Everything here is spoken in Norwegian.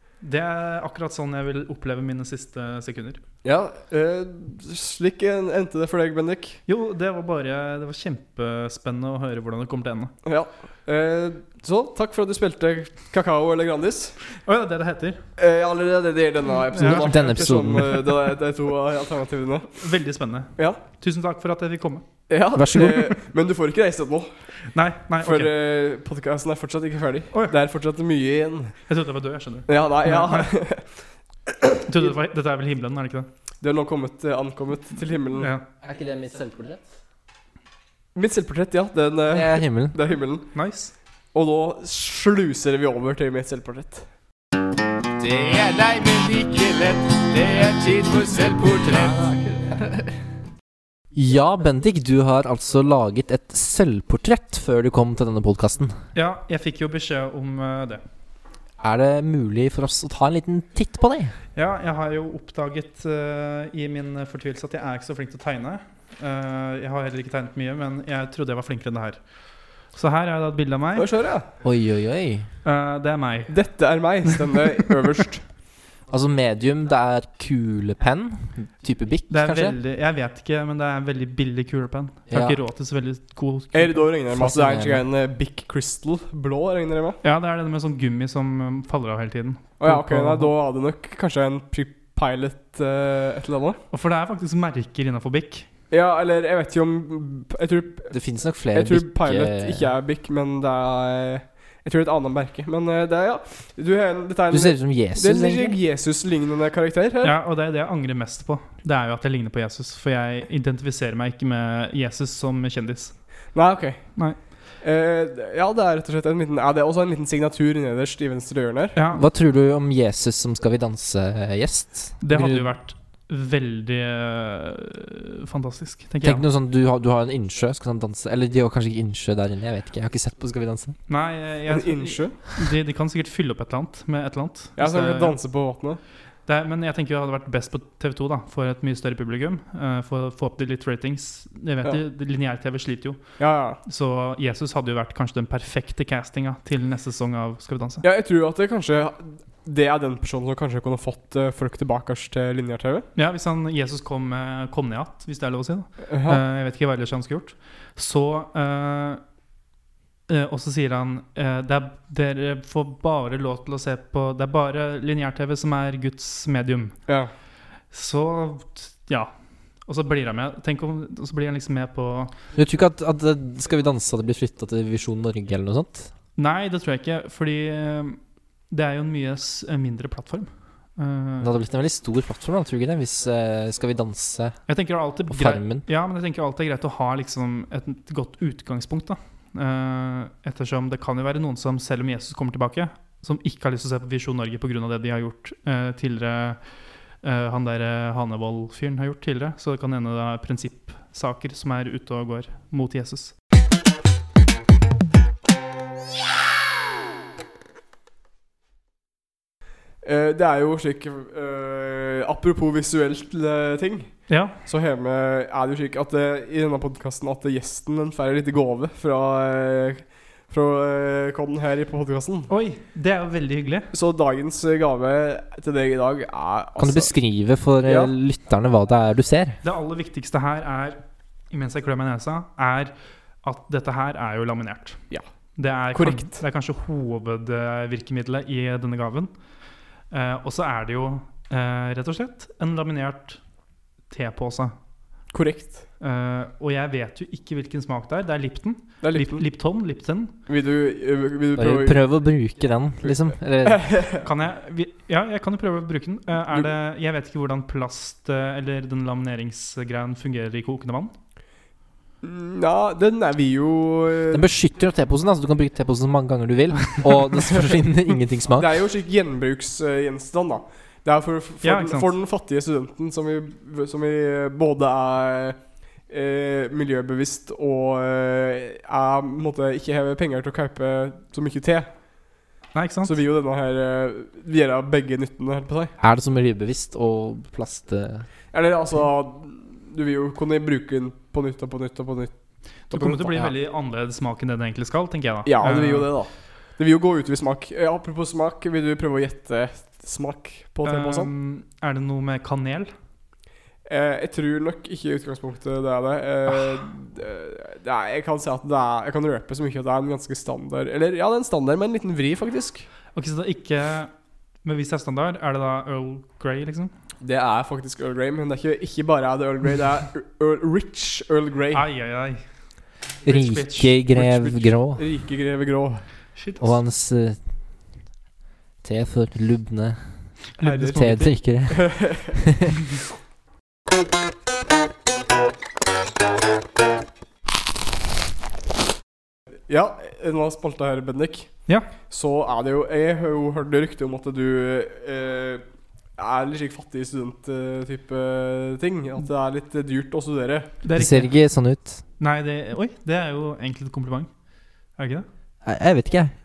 Det er akkurat sånn jeg vil oppleve mine siste sekunder. Ja, eh, slik en- endte det for deg, Bendik. Jo, det var bare Det var kjempespennende å høre hvordan det kommer til å ende. Ja. Eh, så takk for at du spilte kakao eller Grandis. Å ja, det er det det heter. Eh, ja, eller det det gjør denne episoden. Ja, da, denne ettersom, episoden. eh, det, er, det er to alternativene. Veldig spennende. Ja. Tusen takk for at jeg fikk komme. Ja, Vær så god. eh, men du får ikke reist deg nå. Nei, nei, ok. For okay. podkasten er fortsatt ikke ferdig. Å, ja. Det er fortsatt mye igjen. Jeg trodde jeg var død, jeg skjønner. Ja, nei, ja. Jeg trodde det var, dette er vel himmelen, er det ikke det? Du har nå kommet, eh, ankommet til himmelen. Ja. Er ikke det mitt selvportrett? Mitt selvportrett, ja. Den, Det eh, er himmelen. det er himmelen. Nice. Og nå sluser vi over til mitt selvportrett. Det er lei, men ikke lett. Det er tid for selvportrett. Ah, Ja, Bendik, du har altså laget et selvportrett før du kom til denne podkasten. Ja, jeg fikk jo beskjed om eh, det. Er det mulig for oss å ta en liten titt på det? Ja, jeg har jo oppdaget eh, i min fortvilelse at jeg er ikke så flink til å tegne. Eh, jeg har heller ikke tegnet mye, men jeg trodde jeg var flinkere enn det her. Så her er det et bilde av meg. Nå kjører jeg. Oi, oi, oi. Eh, det er meg. Dette er meg, stemmer øverst. Altså medium, det er kulepenn. Type bikk, Det er kanskje? veldig, jeg vet ikke, men det er en veldig billig kulepenn. Jeg har Ja. ikke råd til så veldig god Er kulepenn. det da regner jeg med at det er en slik en eh, Bic Crystal blå, regner jeg med? Ja, det er den med sånn gummi som um, faller av hele tiden. Å ja, ok, nei, da hadde nok kanskje en Pilot eh, et eller annet. Og For det er faktisk merker innafor Bic. Ja, eller jeg vet ikke om Jeg tror, Det fins nok flere jeg tror bikke- Pilot ikke er Bic, men det er Jeg tror det er et annet merke. Men eh, det er, ja. Du, har en- dette er en, Du ser ut som Jesus, det er en egentlig. Jesus-lignende karakter her. Ja, og det er det jeg angrer mest på. Det er jo at jeg ligner på Jesus, for jeg identifiserer meg ikke med Jesus som kjendis. Nei, ok. Nei. Eh, ja, det er rett og slett en liten Ja, det er også en liten signatur nederst i venstre hjørne her. Ja, Hva tror du om Jesus som Skal vi danse-gjest? Det hadde Vil jo du- vært veldig eh, fantastisk, tenker Tenk jeg. noe sånn, du har, du har en innsjø, skal han danse Eller de har kanskje ikke innsjø der inne, jeg vet ikke. Jeg har ikke sett på Skal vi danse. Nei, jeg, En jeg, innsjø. de, de kan sikkert fylle opp et eller annet med et eller annet. Ja, Hvis som det- kan danse på vannet. Det er, men jeg tenker det hadde vært best på TV2, da for et mye større publikum. eh, for å få opp de litt ratings. Jeg vet Ja. jo, Lineær-TV sliter jo. Ja, ja. Så Jesus hadde jo vært kanskje den perfekte castinga til neste sesong av Skal vi danse. Ja, jeg tror at det kanskje Det er den personen som kanskje kunne fått eh, folk tilbake til linjer-TV. Ja, Hvis han, Jesus kom, eh, kom ned igjen, hvis det er lov å si. da Ja. Eh, jeg vet ikke hva ellers han skulle gjort. Så eh, eh, Og så sier han eh, det er, Dere får bare lov til å se på Det er bare lineær-TV som er Guds medium. ja. Så ja. Og så blir han med. Tenk om, og så blir han liksom med på Du tror ikke at, at eh, Skal vi danse hadde blitt flytta til Visjon Norge eller noe sånt? Nei, det tror jeg ikke. Fordi eh, det er jo en mye s- mindre plattform. Eh, Mm. Det hadde blitt en veldig stor plattform, da, tror du ikke det? Hvis eh, Skal vi danse jeg tenker det er alltid og greit- Farmen Ja, men jeg tenker alltid er greit å ha liksom et godt utgangspunkt. da Eh, Ettersom det kan jo være noen som, selv om Jesus kommer tilbake, som ikke har lyst til å se på Visjon Norge pga. det de har gjort eh, tidligere. eh, han der eh, Hanevold-fyren har gjort tidligere. Så det kan hende det er prinsippsaker som er ute og går mot Jesus. Eh, det er jo slik eh, Apropos visuelt eh, ting, Ja, så hjemme er det jo slik at eh, i denne podkasten at gjesten den får en liten gave fra eh, fra eh, Kodden her i podkasten. Oi, det er jo veldig hyggelig. Så dagens eh, gave til deg i dag er Kan du beskrive for eh, Altså- Ja. lytterne hva det er du ser? Det aller viktigste her er, imens jeg klør meg i nesa, er at dette her er jo laminert. Ja. Det er, Korrekt. Kan, det er kanskje hovedvirkemiddelet i denne gaven. Eh, og så er det jo eh, rett og slett en laminert tepose. Korrekt. Eh, og jeg vet jo ikke hvilken smak det er. Det er Lipton. Det er Lip, Lipton. Lipton, Lipton. Vil du, eh, vil du Bare prøve prøv å bruke den, liksom. Eller, Kan jeg vi, Ja, jeg kan jo prøve å bruke den. Eh, Du- er det, jeg vet ikke hvordan plast eh, eller den lamineringsgreien fungerer i kokende vann. Ja, den er vi jo eh, den beskytter jo teposen, da, så du kan bruke teposen så mange ganger du vil. Og det forsvinner ingenting smak. Det er jo slik gjenbruksgjenstand, da. Det er for, for, Ja, ikke den, sant. for den fattige studenten som vi, som vi både er eh, miljøbevisst og eh, er, på en måte, ikke har penger til å kjøpe så mye te. Nei, ikke sant? Så vil jo denne her eh, gjøre begge nyttene, holdt på å si. Er det så miljøbevisst og plast eh, Eller altså Du vil jo kunne bruke den på nytt og på nytt og på nytt. Det kommer til å bli Ja. veldig annerledes smak enn det den egentlig skal, tenker jeg da. Ja, det vil jo Eh, det, da. Det vil jo gå utover smak. Eh, apropos smak, vil du prøve å gjette smak på te på sånn? ehm, er det noe med kanel? Eh, jeg tror nok ikke i utgangspunktet det er det. Eh, det- det er, jeg kan si at det er Jeg kan røpe så mye at det er en ganske standard Eller ja, det er en standard med en liten vri, faktisk. Ok, så det er ikke Men hvis det er standard, er det da Earl Grey, liksom? Det er faktisk Earl Grey, men det er ikke, ikke bare er det Earl Grey, det er Earl, Rich Earl Grey. Ai, ai, ai. Rich, bitch. rike grev Rich, bitch. grå? Rike greve grå. Shit, Og ass. hans eh, te for lubne Lubne herre. smaker. tedrikkere. Ja, i denne spalta her, Bendik, Ja. så er det jo Jeg har jo hørt rykte om at du eh, er litt slik fattig student-type ting. At det er litt eh, dyrt å studere. Det Det er ser riktig. ikke sånn ut. Nei, det Oi, det er jo egentlig et kompliment. Er det ikke det? Jeg, jeg vet ikke, jeg.